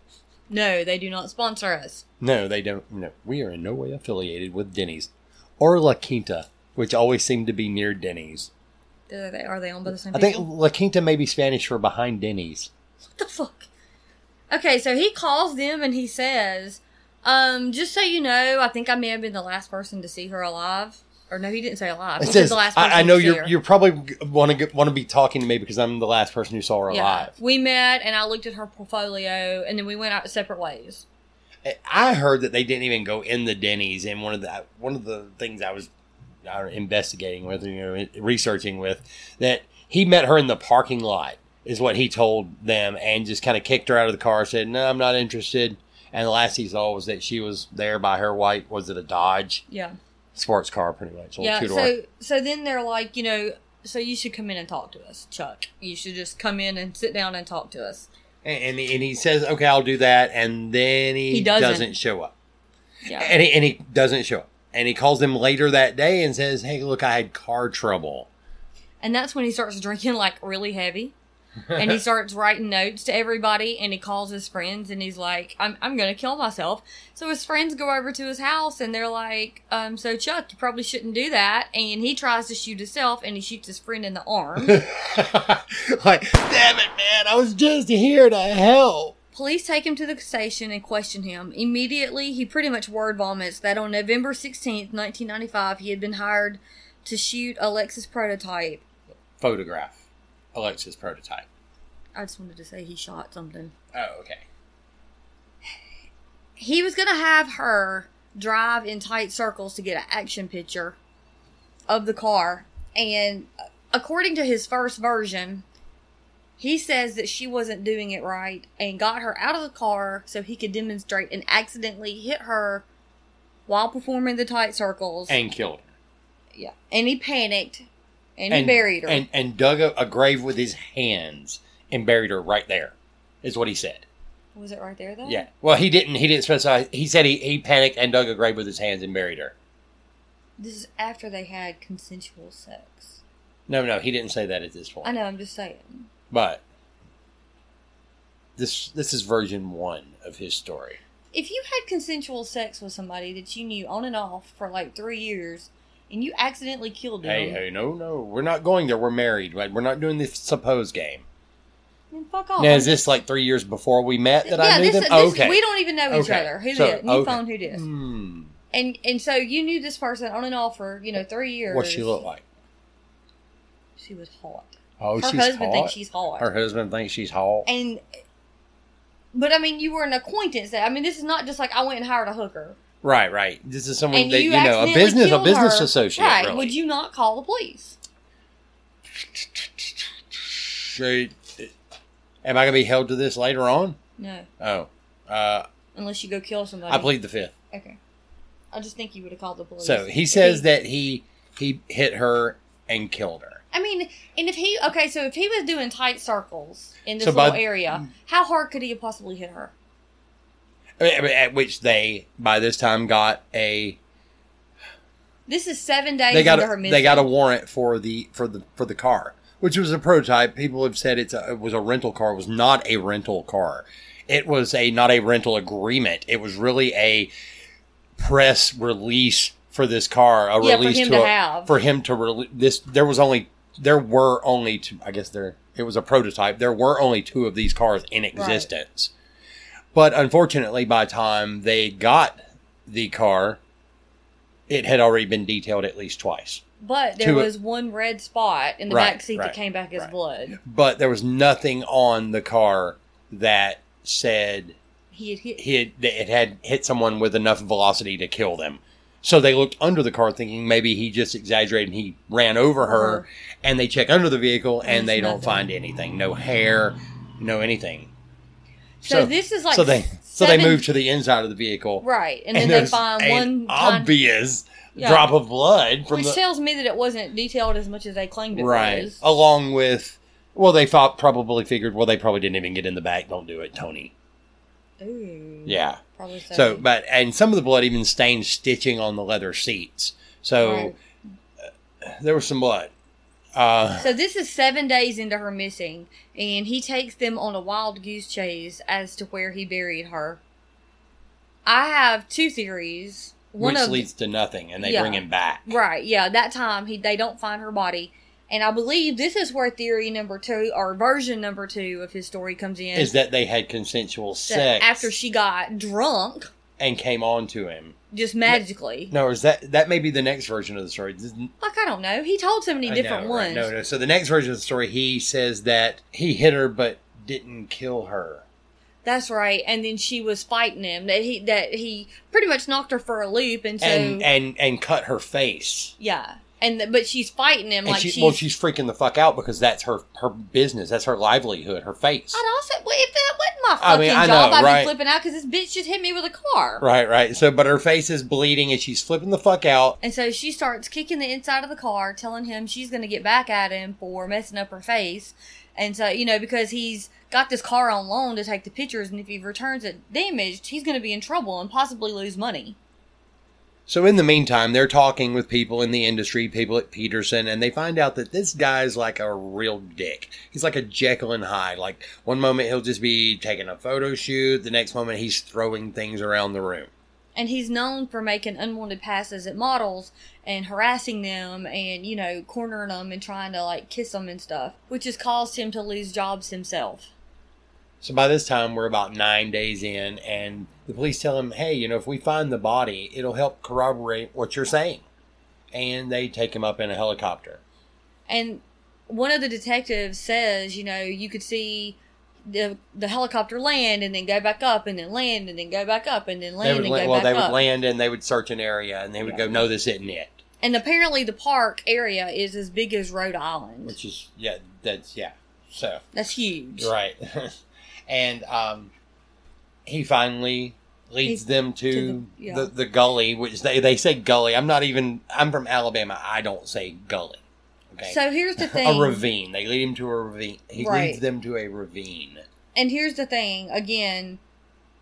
No, they do not sponsor us. No, they don't. No, we are in no way affiliated with Denny's or La Quinta, which always seem to be near Denny's. Are they, are they on by the same I think people? La Quinta may be Spanish for behind Denny's. What the fuck? Okay, so he calls them and he says, um, just so you know, I think I may have been the last person to see her alive. Or no, he didn't say alive. It He said says, the last person I, I to know see you're her. you're probably want to want to be talking to me because I'm the last person who saw her alive. We met and I looked at her portfolio and then we went out separate ways. I heard that they didn't even go in the Denny's, and one of the one of the things I was uh, investigating with, you know, researching with, that he met her in the parking lot is what he told them, and just kind of kicked her out of the car, said, "No, I'm not interested." And the last he saw was that she was there by her white, was it a Dodge Yeah. sports car, pretty much, yeah. two door. So so then they're like, you know, so you should come in and talk to us, Chuck. You should just come in and sit down and talk to us. And, and he- and he says, "Okay, I'll do that," and then he, He doesn't. doesn't show up. Yeah. and he, and he doesn't show up. And he calls them later that day and says, "Hey, look, I had car trouble." And that's when he starts drinking like really heavy. and he starts writing notes to everybody and he calls his friends and he's like, I'm, I'm going to kill myself. So his friends go over to his house and they're like, um, So Chuck, you probably shouldn't do that. And he tries to shoot himself and he shoots his friend in the arm. like, damn it, man! I was just here to help. Police take him to the station and question him. Immediately, he pretty much word vomits that on November 16th, 1995, he had been hired to shoot Alexis prototype. Photograph Alexis prototype. I just wanted to say he shot something. Oh, okay. He was going to have her drive in tight circles to get an action picture of the car. And uh, according to his first version, he says that she wasn't doing it right and got her out of the car so he could demonstrate and accidentally hit her while performing the tight circles. And killed her. Yeah. And he panicked and, he buried her. And and dug a, a grave with his hands and buried her right there. Is what he said. was it right there though? Yeah. Well, he didn't. He didn't specify. He said he, he panicked and dug a grave with his hands and buried her. This is after they had consensual sex. No, no, he didn't say that at this point. I know, I'm just saying. But this this is version one of his story. If you had consensual sex with somebody that you knew on and off for like three years and you accidentally killed them, Hey, hey, no, no, we're not going there. We're married. Like, We're not doing this suppose game. then fuck off. Now, is this like three years before we met that I this, knew them? this- okay. we don't even know each Okay. other. Who So, did? You okay. found who did. Hmm. And and so you knew this person on and off for, you know, three years. What she look like? She was hot. Oh, Her she's husband hot. thinks she's hot. Her husband thinks she's hot. and but I mean, you were an acquaintance. That I mean, this is not just like I went and hired a hooker. right, right. This is someone And that you you, know, a accidentally business, a killed business her. associate. Right? Really. Would you not call the police? She- Am I going to be held to this later on? No, Oh, uh, unless you go kill somebody. I plead the fifth. Okay, I just think you would have called the police. So he If says that he he hit her and killed her. I mean, and if he okay, so if he was doing tight circles in this So by little th- area, how hard could he have possibly hit her? I mean, I mean, at which they by this time got a This is seven days they got into her a, missing. they got a warrant for the for the for the car, which was a prototype. People have said it's a, it was a rental car. It was not a rental car. It was a not a rental agreement. It was really a press release for this car. A yeah for release him to, to a- have. for him to release this. There was only there were only two. I guess there it was a prototype. There were only two of these cars in existence. But unfortunately, by the time they got the car, it had already been detailed at least twice. But there To a- was one red spot in the Right, back seat right, that came back as right. blood. But there was nothing on the car that said He had hit. he had, that it had hit someone with enough velocity to kill them. So they looked under the car, thinking maybe he just exaggerated and he ran over her. Her. And they check under the vehicle, and, Uh-huh. There's they don't nothing. find anything no hair, no anything. So, this is like so they so seven- they move to the inside of the vehicle, right, and then they there's find an one tiny- obvious Yeah. drop of blood from which the tells me that it wasn't detailed as much as they claimed it right, was. along with well, they thought probably figured well they probably didn't even get in the back. Don't do it, Tony. Ooh, Yeah. probably so. So, but and some of the blood even stained stitching on the leather seats. So Right. uh, there was some blood. Uh, So this is seven days into her missing, and he takes them on a wild goose chase as to where he buried her. I have two theories. One which of leads to nothing, and they Yeah. bring him back. right, yeah, that time he they don't find her body, and I believe this is where theory number two or version number two of his story comes in. Is that they had consensual that sex after she got drunk, and came on to him? just magically? No, is that that may be the next version of the story? This is- Like I don't know. He told so many I different know, right? ones. No, no. So the next version of the story, he says that he hit her but didn't kill her. That's right. And then she was fighting him. That he that he pretty much knocked her for a loop, and so and and and cut her face. Yeah, and th- but she's fighting him And like she, she's. well, she's freaking the fuck out because that's her her business. That's her livelihood. Her face. I'd also well, if that wasn't my I fucking mean, I job, know, I'd right? be flipping out because this bitch just hit me with a car. Right, right. So, but her face is bleeding and she's flipping the fuck out. And so she starts kicking the inside of the car, telling him she's going to get back at him for messing up her face. And so you know because he's got this car on loan to take the pictures, and if he returns it damaged, he's going to be in trouble and possibly lose money. So, in the meantime, they're talking with people in the industry, people at Peterson, and they find out that this guy's like a real dick. He's like a Jekyll and Hyde. Like, one moment he'll just be taking a photo shoot, the next moment he's throwing things around the room. And he's known for making unwanted passes at models and harassing them and, you know, cornering them and trying to, like, kiss them and stuff, which has caused him to lose jobs himself. So, by this time, we're about nine days in, and the police tell him, hey, you know, if we find the body, it'll help corroborate what you're saying. And they take him up in a helicopter. And one of the detectives says, you know, you could see the the helicopter land and then go back up and then land and then go back up and then They land would, and la- go well, back they up. would land and they would search an area, and they would Yeah. go, no, this isn't it. And apparently the park area is as big as Rhode Island. which is yeah that's yeah so That's huge. right and um he finally leads He- them to, to the, the- yeah. the, gully which they, they say gully i'm not even i'm from alabama i don't say gully okay So here's the thing. a ravine they lead him to a ravine he Right. leads them to a ravine And here's the thing again,